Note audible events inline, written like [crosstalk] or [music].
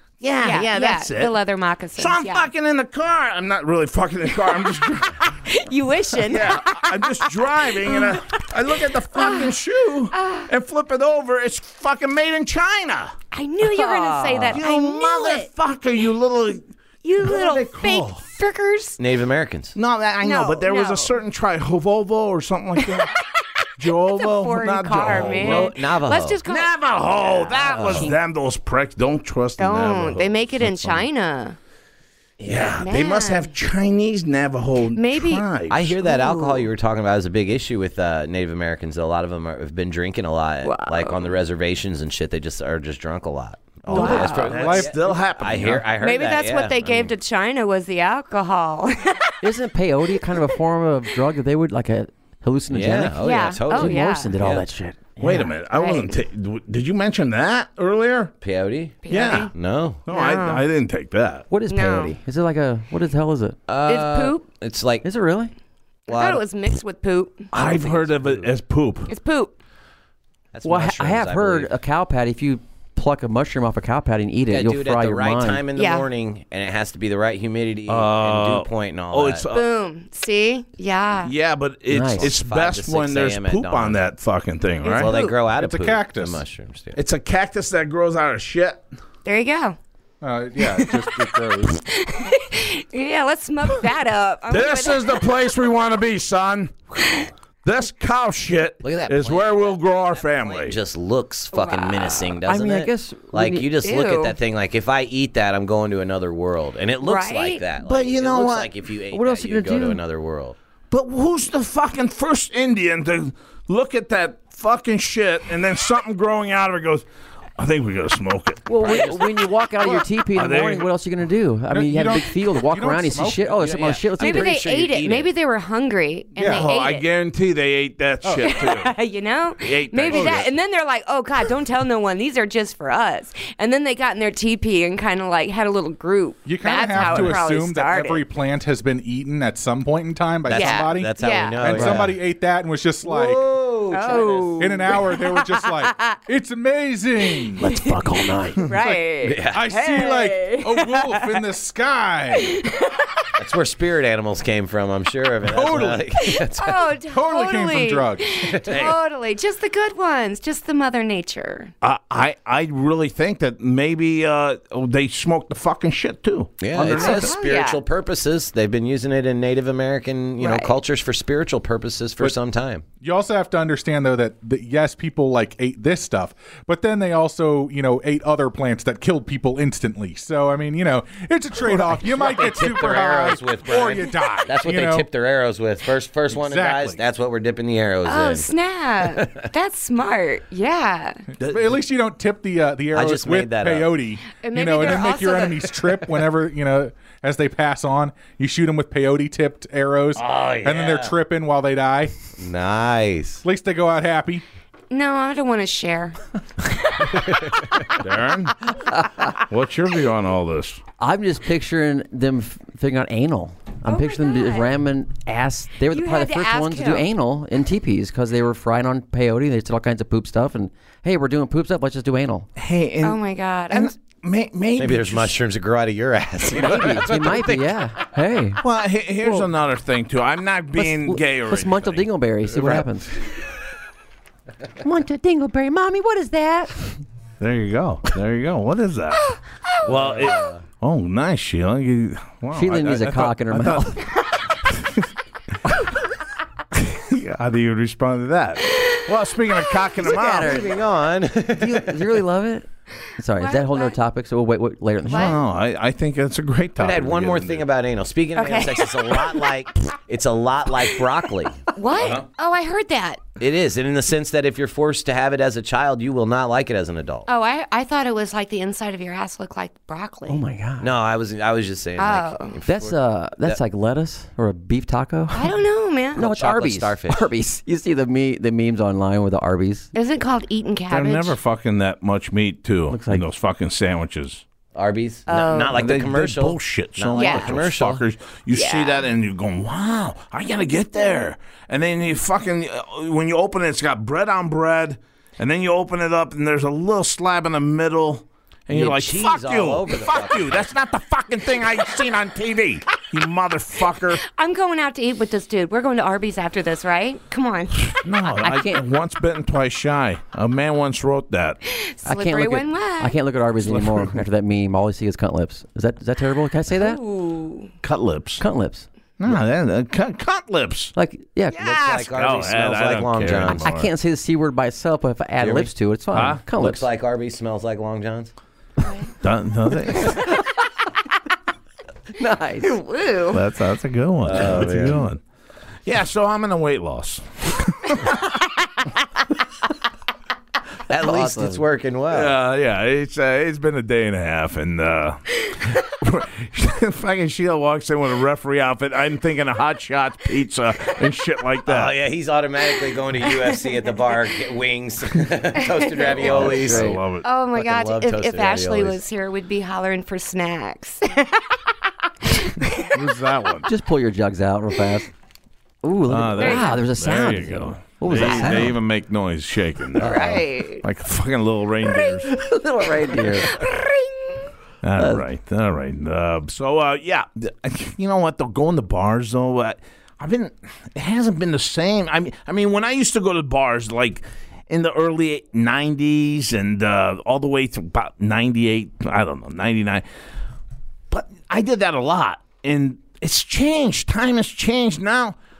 Yeah, yeah, that's it. The leather moccasins. So I'm yeah. fucking in the car. I'm not really fucking in the car. I'm [laughs] just dri- You wishing? yeah, I- I'm just driving, and I, I look at the [sighs] fucking shoe and flip it over. It's fucking made in China. I knew you were gonna say that. Ah, You I knew it. motherfucker! You little You what are little they fake called? frickers. Native Americans. No, that I know, No, but there was no. a certain tribe, Hovovo or something like [laughs] that. [laughs] Jovo, Foreign not car, Jovo. man. No, Navajo. Let's just call it- Navajo, that was them. Those pricks. Don't trust the Navajo. Don't. They make it in China. yeah, they must Man. have Chinese Navajo. Maybe- tribes. I hear that alcohol you were talking about is a big issue with uh, Native Americans. A lot of them are, have been drinking a lot, like on the reservations and shit. They just are just drunk a lot. Oh, that's probably- That's still happening. I hear. huh? I heard. Maybe that, that's yeah. Um, what they gave to China was the alcohol. [laughs] Isn't peyote kind of a form of drug that they would like a hallucinogenic? Yeah. Oh yeah. Yeah. Totally. Oh, Jim yeah. Morrison did all Yeah. that shit. Wait a minute. I wasn't. Ta- did you mention that earlier? Peyote? Yeah. No. No, I, I didn't take that. What is No. peyote? Is it like a what the hell is it? Is Uh, poop? It's like it really? I thought it was mixed with poop. I've heard of it as poop. It's poop. that's Well, I ha- I mushrooms, have heard believe. a cow patty. If you pluck a mushroom off a cow patty and eat You gotta it, you'll do it fry at the your right mind. Uh, time in the Yeah. morning, and it has to be the right humidity and dew point and all Oh, that. it's uh, Boom. See? Yeah. yeah, but it's Nice. it's Five to best six when there's a.m. at poop dawn. on that fucking thing, right? well, they grow out It's a of poop, cactus. The mushrooms. Yeah. It's a cactus that grows out of shit. There you go. Uh, yeah, it just it grows. Yeah, let's smoke that up. I'm This with is the place we want to be, son. This cow shit Look at that is plant. where we'll grow our It family. just looks fucking menacing, doesn't mean, I it? guess when like you- you just look at Ew. that thing. Like if I eat that, I'm going to another world, and it looks like Right? that. Like, But you know it looks what? Like if you ate What that, else you you'd gonna go to do? another world. But who's the fucking first Indian to look at that fucking shit and then something growing out of it goes, I think we gotta smoke it. Well, when, when you walk [laughs] out of your teepee Are in the they- morning, what else are you gonna do? I mean, you, you have a don't- big field, walk you don't around, you see smoke shit. it. Oh, there's some Yeah. other shit. Let's Maybe eat they it. ate it. eat Maybe they were hungry and Yeah. they Oh, ate I it. [laughs] guarantee they ate that shit too. you know, ate that maybe shit. that, and then they're like, "Oh God, don't tell no one. These are just for us." And then they got in their teepee and kind of like had a little group. [laughs] You kind of That's how have to it probably assume that started. every plant has been eaten at some point in time by Yeah. somebody. That's how Yeah. we know. and yeah. somebody ate that and was just like, oh, in an hour, they were just like, [laughs] it's amazing. Let's fuck all night. right. I [laughs] see like a wolf in the sky. That's where spirit animals came from. I'm sure of it. That's Totally. what I- that's- Oh, Totally, totally. came from drugs. [laughs] Totally. Just the good ones. Just the mother nature. [laughs] I, I I really think that maybe uh, oh, they smoked the fucking shit too. Yeah, it Underneath says Oh, yeah. spiritual purposes. They've been using it in Native American, you Right. know, cultures for spiritual purposes for some time. You also have to understand though that, that yes, people like ate this stuff, but then they also you know ate other plants that killed people instantly. So I mean, you know, it's a trade off. You might get Tip super their high arrows with, or Brian. you die. That's what you they know? tip their arrows with. First, first one that dies. Exactly. That's what we're dipping the arrows Oh, in. snap. That's smart. Yeah. But at least you don't tip the uh, the arrows just with made that up. peyote. you And maybe know, and they're then make your also the- enemies trip whenever you know as they pass on. You shoot them with peyote tipped Oh, arrows, and then they're tripping while they die. At nice. least they go out happy. No, I don't want to share. Darren, what's your view on all this? I'm just picturing them f- figuring out anal. I'm Oh my picturing them God. ramming ass. They were the- You probably had the to first ask ones to do him. anal in teepees because they were frying on peyote. They did all kinds of poop stuff. And hey, we're doing poop stuff. Let's just do [laughs] anal. Hey, and, Oh my God. I'm- and may, maybe, Maybe there's just- mushrooms that grow out of your [laughs] ass. You know? it might be, yeah. [laughs] Hey, Well, he- here's another thing too. I'm not being gay or let's munch a anything. dingleberry. See [laughs] what happens. munch a dingleberry, mommy. What is [laughs] that? There you go. There you go. What is [laughs] that? well, it, oh, nice, Sheila. You, wow, Sheila I- needs I- a I cock thought- in her I thought- mouth. How do you respond to that? Well, speaking of [laughs] cock in the mouth, Moving on. do, you, do you really [laughs] love it? Sorry, is What? that a whole nother What? topic? So we'll wait, wait later in the show. What? No, I, I think that's a great I topic. had one to more get thing into. about anal. Speaking of anal Okay. sex, it's a lot like it's a lot like broccoli. What? Oh, I heard that. It is, and in the sense that if you're forced to have it as a child, you will not like it as an adult. Oh, I, I thought it was like the inside of your ass looked like broccoli. Oh my god. No, I was I was just saying. like, Oh. if That's we're- uh, that's like lettuce or a beef taco. I don't know, man. No, it's Chocolate Arby's. starfish. [laughs] Arby's. You see the me the memes online with the Arby's. Is it called eating They're cabbage? never fucking that much meat too. Looks like- in those fucking sandwiches. Arby's. No, not like They- the they commercial. bullshit. Not So like Yeah. yeah. the commercial. Fuckers. You see that and you're going, wow, I gotta get there. And then you fucking uh, when you open it, it's got bread on bread. And then you open it up and there's a little slab in the middle. And you're Yeah, like, cheese fuck all you, over the fuck you. That's not the fucking thing I've seen on TV. [laughs] You motherfucker. I'm going out to eat with this dude. We're going to Arby's after this, right? Come on. No, I, can't- Once bitten, twice shy. A man once wrote that. I [laughs] Slippery can't look when at wet. I can't look [laughs] at Arby's anymore after that meme. All I see is cunt lips. Is that is that terrible? Can I say that? Cut lips. Cunt lips. No, that, that- cut, cut lips. Like yeah. Ah. Looks like Arby's Oh, Ed, smells I like don't Long care John's. anymore. I can't say the c word by itself, but if I add Jeremy? lips to it, it's fine. Huh? Cunt Looks lips. like Arby's smells like Long John's. Dun- no, that- [laughs] nice. [laughs] [laughs] Woo. that's that's a good one. that's man. a good one. Yeah, so I'm in a weight loss. At least it's working well. Uh, yeah, it's uh, it's been a day and a half, and uh, [laughs] fucking Sheila walks in with a referee outfit. I'm thinking of hot shots, pizza, and shit like that. Oh yeah, he's automatically [laughs] going to UFC at the bar, get wings, toasted raviolis. I love it. Oh my Fucking God. love If, if toasted Ashley raviolis. was here, we'd be hollering for snacks. Who's that one? Just pull your jugs out real fast. Ooh, look Ah, at, there- wow, there's There a sound. you go. What was they, that sound? They even make noise shaking. There. right. Like fucking little reindeers. [laughs] Little reindeer. All right, all right. Uh, so uh, yeah, th- [laughs] you know what? Though going to bars though, uh, I've been it hasn't been the same. I mean, I mean, when I used to go to bars like in the early '90s and uh, all the way to about '98, I don't know, '99. But I did that a lot, and it's changed. Time has changed now.